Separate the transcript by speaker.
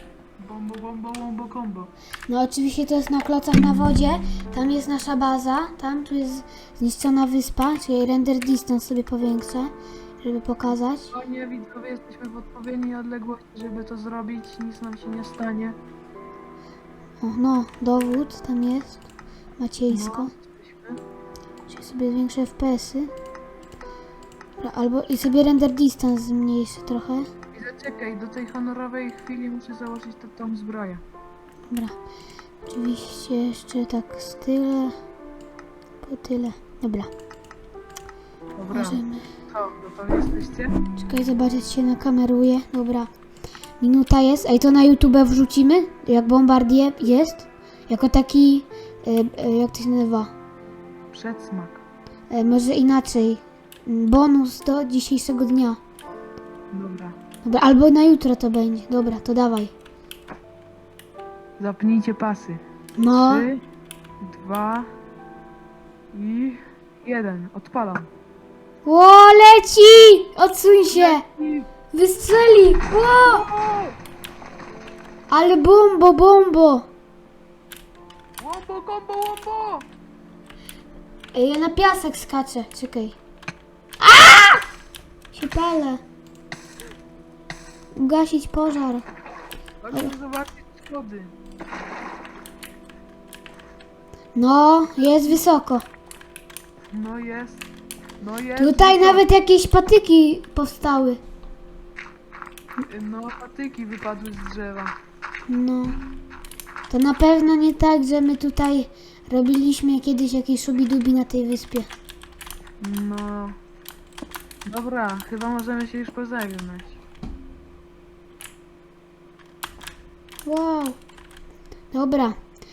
Speaker 1: Bombo, bombo, bombo.
Speaker 2: No oczywiście to jest na klocach na wodzie, tam jest nasza baza, tam tu jest zniszczona wyspa, czyli render distance sobie powiększę, żeby pokazać.
Speaker 1: O nie, widzowie, jesteśmy w odpowiedniej odległości, żeby to zrobić. Nic nam się nie stanie.
Speaker 2: O, no, dowód tam jest, Maciejsko,
Speaker 1: No, jesteśmy.
Speaker 2: czyli sobie zwiększę FPS-y. Dobra, Albo i sobie render distance zmniejszę trochę.
Speaker 1: I zaczekaj, do tej honorowej chwili muszę założyć tę tą zbroję.
Speaker 2: Dobra, oczywiście jeszcze tak z tyle, po tyle. Dobra,
Speaker 1: Dobra,
Speaker 2: możemy.
Speaker 1: to, gotowi jesteście?
Speaker 2: Czekaj, zobaczyć się nakameruje. Dobra. Minuta jest. Ej, to na YouTube wrzucimy? Jak Bombardier jest? Jako taki... E, e, jak to się nazywa?
Speaker 1: Przedsmak.
Speaker 2: E, może inaczej. Bonus do dzisiejszego dnia.
Speaker 1: Dobra.
Speaker 2: Dobra, albo na jutro to będzie. Dobra, to dawaj.
Speaker 1: Zapnijcie pasy.
Speaker 2: No.
Speaker 1: Trzy, dwa i jeden. Odpalam.
Speaker 2: Ło, leci! Odsuń się! Wystrzeli! Ło! Ale bombo, bombo!
Speaker 1: Łombo, kombo, łombo!
Speaker 2: Ej, ja na piasek skaczę. Czekaj. A! Się palę. Ugasić pożar.
Speaker 1: Chodźmy zobaczyć schody.
Speaker 2: No, jest wysoko.
Speaker 1: No jest. No jest.
Speaker 2: Tutaj
Speaker 1: to-
Speaker 2: nawet jakieś patyki powstały.
Speaker 1: No, patyki wypadły z drzewa.
Speaker 2: No. To na pewno nie tak, że my tutaj robiliśmy kiedyś jakieś szubidubi na tej wyspie.
Speaker 1: No. Dobra, chyba możemy się już pożegnać.
Speaker 2: Wow. Dobra.